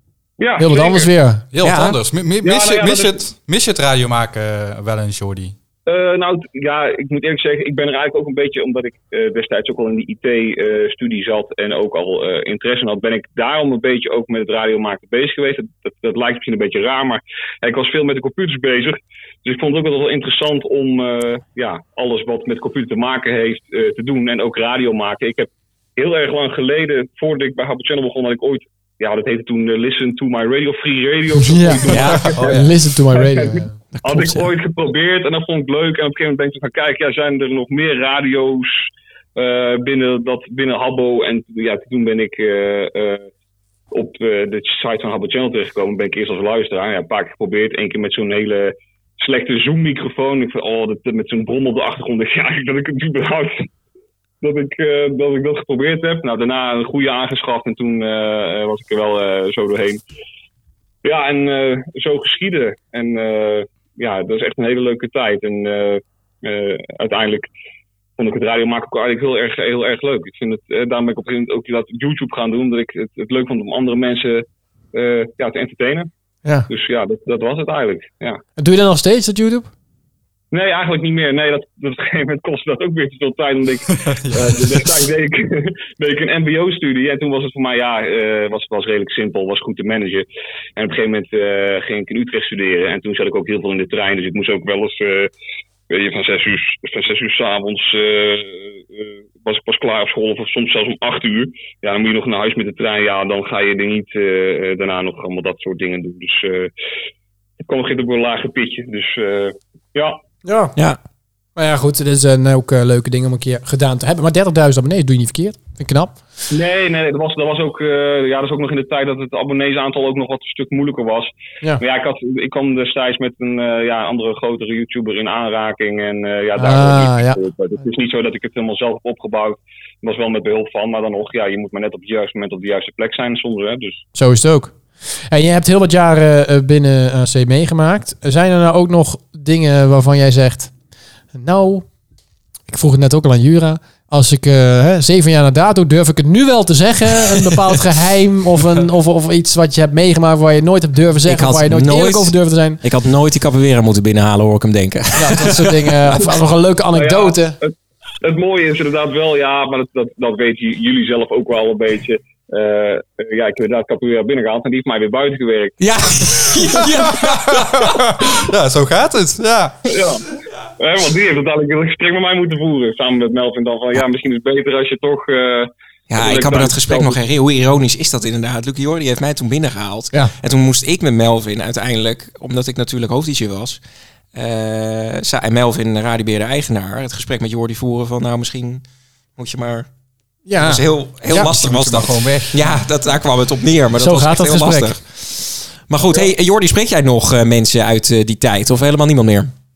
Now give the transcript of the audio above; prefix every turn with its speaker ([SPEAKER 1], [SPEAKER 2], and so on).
[SPEAKER 1] ja,
[SPEAKER 2] Heel wat
[SPEAKER 1] zeker.
[SPEAKER 2] anders weer.
[SPEAKER 3] Heel
[SPEAKER 4] Ja.
[SPEAKER 3] wat anders. Mi- mi-
[SPEAKER 1] Ja,
[SPEAKER 3] mis,
[SPEAKER 1] nou
[SPEAKER 3] je,
[SPEAKER 1] ja,
[SPEAKER 3] mis,
[SPEAKER 1] dat
[SPEAKER 3] het, mis je het radio maken eh, wel eens, Jordi?
[SPEAKER 1] Eh, nou t- ja, ik moet eerlijk zeggen, ik ben er eigenlijk ook een beetje, omdat ik eh, destijds ook al in die IT-studie zat en ook al eh, interesse in had, ben ik daarom een beetje ook met het radiomaken bezig geweest. Dat, dat, dat lijkt misschien een beetje raar, maar ja, ik was veel met de computers bezig. Dus ik vond het ook wel wel interessant om eh, ja, alles wat met computer te maken heeft eh, te doen en ook radio maken. Ik heb heel erg lang geleden, voordat ik bij Habbo Channel begon, had ik ooit, ja dat heette toen eh, Listen to My Radio, Free Radio.
[SPEAKER 2] Oh, Ja. Listen to my radio. ja.
[SPEAKER 1] Had ik ooit geprobeerd en dat vond ik leuk. En op een gegeven moment ben ik zo van, kijk, ja, zijn er nog meer radio's eh, binnen, dat, binnen Habbo? En ja, toen ben ik eh, eh, op eh, de site van Habbo Channel terechtgekomen. Ben ik eerst als luisteraar, ja, een paar keer geprobeerd. Eén keer met zo'n hele slechte Zoom-microfoon. Ik van, oh, dat, met zo'n brom op de achtergrond. Ik ja, dat ik het überhaupt... Dat ik, eh, dat ik dat geprobeerd heb. Nou, daarna een goede aangeschaft en toen eh, was ik er wel eh, zo doorheen. Ja, en eh, zo geschieden. En eh, ja, dat is echt een hele leuke tijd. En eh, eh, uiteindelijk vond ik het radio maken ook eigenlijk heel erg, heel erg leuk. Ik vind het, eh, daarom ben ik op een gegeven moment ook dat YouTube gaan doen, omdat ik het, het leuk vond om andere mensen eh, ja, te entertainen.
[SPEAKER 2] Ja.
[SPEAKER 1] Dus ja, dat, dat was het eigenlijk. Ja.
[SPEAKER 2] En Doe je dat nog steeds, dat YouTube?
[SPEAKER 1] Nee, eigenlijk niet meer. Nee, dat, dat op een gegeven moment kostte dat ook weer te veel tijd. Omdat ik, eh, destijds deed ik, deed ik een MBO-studie. En toen was het voor mij, ja, eh, was, was redelijk simpel, was goed te managen. En op een gegeven moment eh, ging ik in Utrecht studeren. En toen zat ik ook heel veel in de trein. Dus ik moest ook wel eens, eh, weet je, van zes uur, van zes uur s'avonds eh eh, was ik pas klaar op school. Of soms zelfs om acht uur. Ja, dan moet je nog naar huis met de trein. Ja, dan ga je er niet eh, eh, daarna nog allemaal dat soort dingen doen. Dus eh ik kwam geen op een lager pitje. Dus eh, ja.
[SPEAKER 2] Ja.
[SPEAKER 4] Ja.
[SPEAKER 2] nou eh, Maar ja, goed, dit zijn ook eh, leuke dingen om een keer gedaan te hebben. Maar 30.000 abonnees doe je niet verkeerd. Vind ik knap.
[SPEAKER 1] Nee, nee, dat was, dat was ook, eh, ja, dat is ook nog in de tijd dat het abonneesaantal ook nog wat een stuk moeilijker was.
[SPEAKER 2] Ja.
[SPEAKER 1] Maar ja, ik, had, ik kwam destijds met een eh, ja, andere grotere YouTuber in aanraking. En eh, ja,
[SPEAKER 2] Ah,
[SPEAKER 1] daar
[SPEAKER 2] ja.
[SPEAKER 1] Het is niet zo dat ik het helemaal zelf heb opgebouwd. Het was wel met behulp van, maar dan nog, ja, je moet maar net op het juiste moment op de juiste plek zijn soms. Hè, dus
[SPEAKER 2] Zo is het ook. En je hebt heel wat jaren eh, binnen AC meegemaakt. Zijn er nou ook nog dingen waarvan jij zegt... Nou, ik vroeg het net ook al aan Jura. Als ik eh, hè, zeven jaar na dato durf ik het nu wel te zeggen. Een bepaald geheim of, een, of, of iets wat je hebt meegemaakt... waar je nooit hebt durven zeggen. Waar je nooit, eerlijk over durven te zijn.
[SPEAKER 4] Ik had nooit die capoeira moeten binnenhalen, hoor ik hem denken.
[SPEAKER 2] Ja, dat soort dingen. Of nog een leuke anekdote.
[SPEAKER 1] Nou ja, het, het mooie is inderdaad wel, ja, maar dat, dat, dat weten j- jullie zelf ook wel een beetje. Eh, ja, ik heb inderdaad Capoeira binnengehaald en die heeft mij weer buiten gewerkt.
[SPEAKER 4] Ja,
[SPEAKER 3] ja zo gaat het. Ja.
[SPEAKER 1] Ja. Hè, want die heeft uiteindelijk een gesprek met mij moeten voeren. Samen met Melvin dan van, ja, misschien is het beter als je toch... eh,
[SPEAKER 4] Ja,
[SPEAKER 1] dat
[SPEAKER 4] ik kan me dat
[SPEAKER 1] dan-
[SPEAKER 4] gesprek nog herinneren. Hoe ironisch is dat inderdaad? Lucky Jordi heeft mij toen binnengehaald.
[SPEAKER 2] Ja.
[SPEAKER 4] En toen moest ik met Melvin uiteindelijk, omdat ik natuurlijk hoofddietje was... eh, zei- en Melvin, radiobeer de eigenaar, het gesprek met Jordi voeren van... Nou, misschien moet je maar...
[SPEAKER 2] Ja.
[SPEAKER 4] Dat was heel, heel
[SPEAKER 2] Ah. Ja.
[SPEAKER 4] lastig. Was dat.
[SPEAKER 3] gewoon weg.
[SPEAKER 4] Ja, dat, daar kwam het op neer. Maar dat
[SPEAKER 2] Zo
[SPEAKER 4] was
[SPEAKER 2] gaat
[SPEAKER 4] echt
[SPEAKER 2] dat
[SPEAKER 4] heel
[SPEAKER 2] gesprek.
[SPEAKER 4] lastig. Maar goed, hey, Jordi, spreek jij nog eh, mensen uit eh, die tijd? Of helemaal niemand meer?